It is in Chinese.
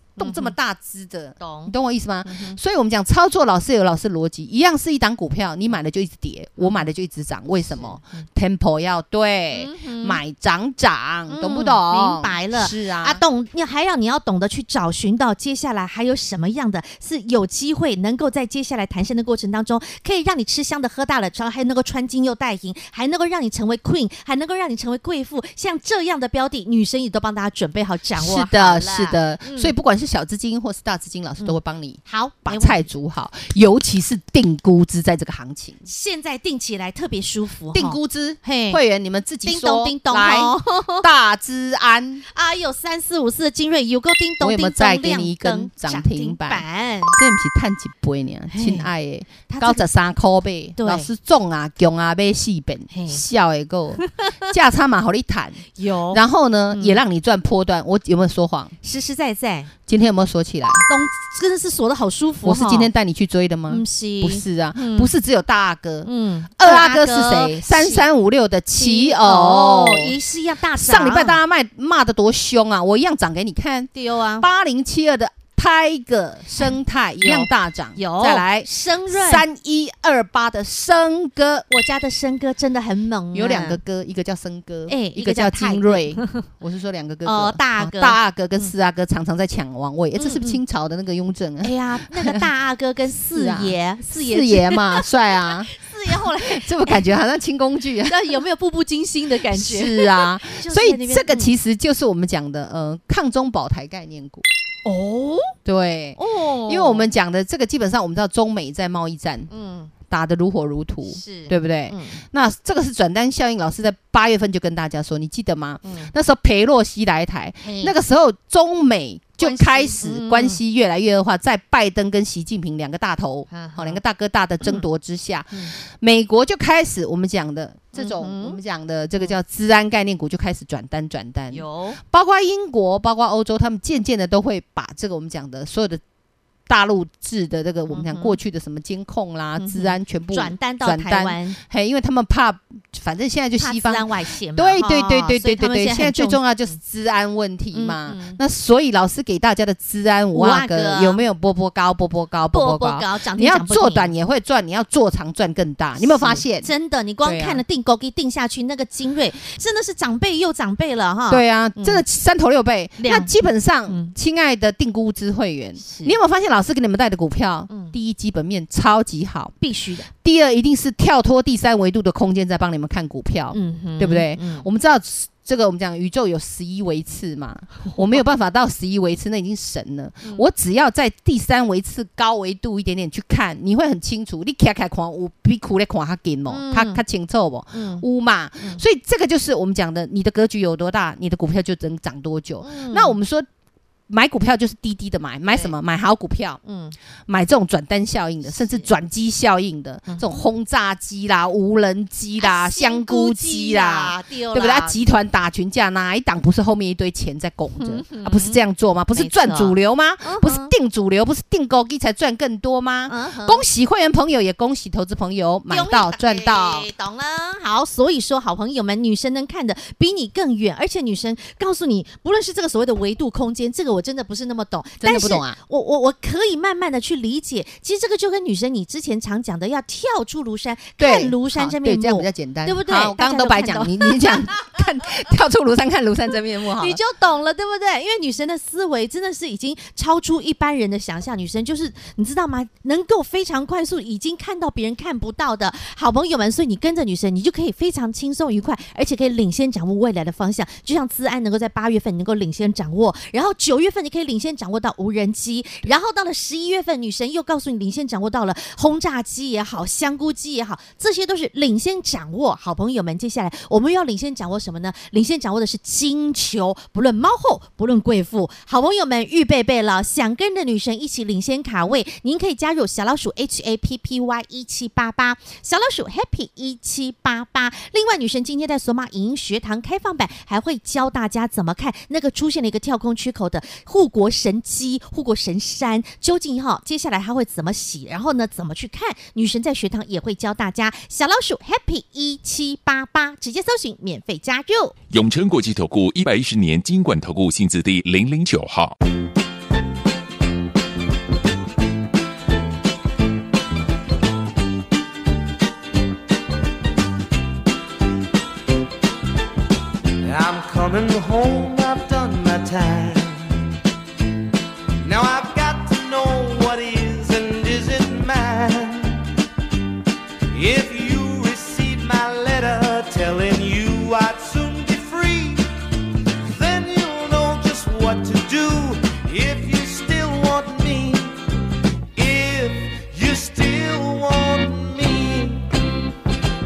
动这嗯么大只的？你懂，懂我意思吗？嗯哼所以我们讲操作老师有老师逻辑，一样是一档股票，你买了就一直跌，嗯我买了就一直涨，为什么？tempo 要对，嗯哼买涨涨，嗯懂不懂？明白了是啊，啊，懂，你还要你要懂得去找寻到接下来还有什么样的是有机会能够在接下来弹升的过程当中，可以让你吃香的喝大了，然后还能够穿金又戴银，还能够让你成为 queen，还能够让你成为贵妇，像这样的标的，女生也都帮大家准备好掌握。是的，是，的，嗯所以不管是小资金或是大资金，老师都会帮你好，把没问题。菜煮好，尤其是定估值在这个行情，现在定起来特别舒服哦，定估值嘿。会员你们自己叮说咚叮咚来哦， 大资安，哎呦，三四五四的精锐有够叮咚我有没叮有咚，再给亮你一根灯涨涨停停板板。这不是探几杯呢？嘿亲爱的，它高这个十三块呗，对老师中啊，强啊，买四本嘿，笑诶 够，价差嘛好你谈，有然后呢嗯也让你赚波段，我有没有说谎？实实在在，今天有没有说起来？东真的是锁的好舒服哦。我是今天带你去追的吗不？是，不，是啊嗯，不是只有大阿哥，嗯，二阿哥是谁？三喜三五六的奇偶。也是一样大涨。上礼拜大家卖骂的多凶啊，我一样涨给你看。丢啊，八零七二的 Tiger 生态一样大涨，有再来生润，三一二八的生哥，我家的生哥真的很猛啊，有两个哥，一个叫生哥，哎一个叫一金个叫瑞。 我是说两个哥哥，哦大阿啊哥大阿哥跟四阿哥常常在抢王位，哎，这是不嗯是嗯清朝的那个雍正啊哎？呀，那个大阿哥跟四 是啊爷，四四爷，爷嘛，帅啊，四爷后来，。这么感觉好像清宫剧啊 那有没有步步惊心的感觉？是啊， 就是在所那以边这个嗯其实就是我们讲的呃抗中保台概念股，哦对。哦因为我们讲的这个，基本上我们知道中美在贸易战嗯打得如火如荼，是对不对？嗯那这个是转单效应，老师在八月份就跟大家说，你记得吗？嗯那时候裴洛西来台，嘿那个时候中美就开始嗯关系嗯关系越来越恶化，在拜登跟习近平两个大头，哈哈好两个大哥大的争夺之下，嗯美国就开始我们讲的这种、嗯哼我们讲的这个叫治安概念股就开始转单转单，有包括英国，包括欧洲，他们渐渐的都会把这个我们讲的所有的大陆制的这个我们嗯讲哼过去的什么监控啦、嗯哼治安全部转单到转台单湾，嘿，因为他们怕，反正现在就怕西方治，安外泄嘛，对哈对对对所以对他对们对，现在很最重嗯重要就是治安问题嘛。嗯嗯那所以老师给大家的治安五五阿阿哥哥有没有波波高波波高波波波波高？高，涨你停要涨不做停短也会赚，你要做长赚更大。你有没有发现？真的，你光对啊看了定勾给定下去，那个精锐真的是长辈又长辈了哈。，对啊，嗯真的三头六臂。两那基本嗯上，亲爱的定估值会员，是你有没有发现老师给你们带的股票，嗯第一基本面超级好，必须的，第二一定是跳脱第三维度的空间在帮你们看股票。嗯哼对不对嗯我们知道这个，我们讲宇宙有十一维 次嘛，我没有办法到十一维次，那已经神了。嗯我只要在第三维次高维度一点点去看，你会很清楚。你看看看，有比苦咧看较紧哦，嗯较较清楚不？嗯有嘛？嗯所以这个就是我们讲的，你的格局有多大，你的股票就能涨多久。嗯那我们说。买股票就是低低的买，买什么？买好股票，嗯买这种转单效应的，是甚至转机效应的，嗯啊这种轰炸机啦、无人机啦、香菇机啦，，对对不对？啊集团打群架，哪一档不是后面一堆钱在拱着、嗯啊？不是这样做吗？不是赚主流吗？不是定主流，不是定高低才赚更多吗？公恭喜会员朋友，也恭喜投资朋友买到哎赚到。，懂了。啊好，所以说好朋友们，女生能看的比你更远，而且女生告诉你，不论是这个所谓的维度空间，这个我真的不是那么懂，真的不懂但是啊！我我我可以慢慢的去理解，其实这个就跟女生你之前常讲的要跳出庐山，看庐山真面对，这样目比，较简单，对不对好我刚刚都白大讲，家你你讲看跳出庐山看庐山真面目好 了你就懂了，对不对？因为女神的思维真的是已经超出一般人的想象，女神就是你知道吗？能够非常快速，已经看到别人看不到的好朋友们，所以你跟着女神，你就可以非常轻松愉快，而且可以领先掌握未来的方向。就像资安能够在八月份能够领先掌握，然后九月份你可以领先掌握到无人机，然后到了十一月份，女神又告诉你领先掌握到了轰炸机也好，香菇机也好，这些都是领先掌握。好朋友们，接下来我们又要领先掌握什么呢？领先掌握的是金球，不论猫后，不论贵妇。好朋友们，预备备了，想跟着女神一起领先卡位，您可以加入小老鼠 H A P P Y 一七八八，小老鼠 Happy 一七八八。另外，女神今天在索马影音学堂开放版还会教大家怎么看那个出现了一个跳空缺口的护国神机、护国神山，究竟哈接下来它会怎么洗，然后呢怎么去看？女神在学堂也会教大家。小老鼠 Happy 一七八八，直接搜寻免费加入。永诚国际投顾一百一十年金管投顾性质第零零九号。 I'm coming home, I've done my time. Now I've got to know what is and isn't mine. If you receive my letter telling you I'd soon be free, then you'll know just what to do if you still want me. If you still want me.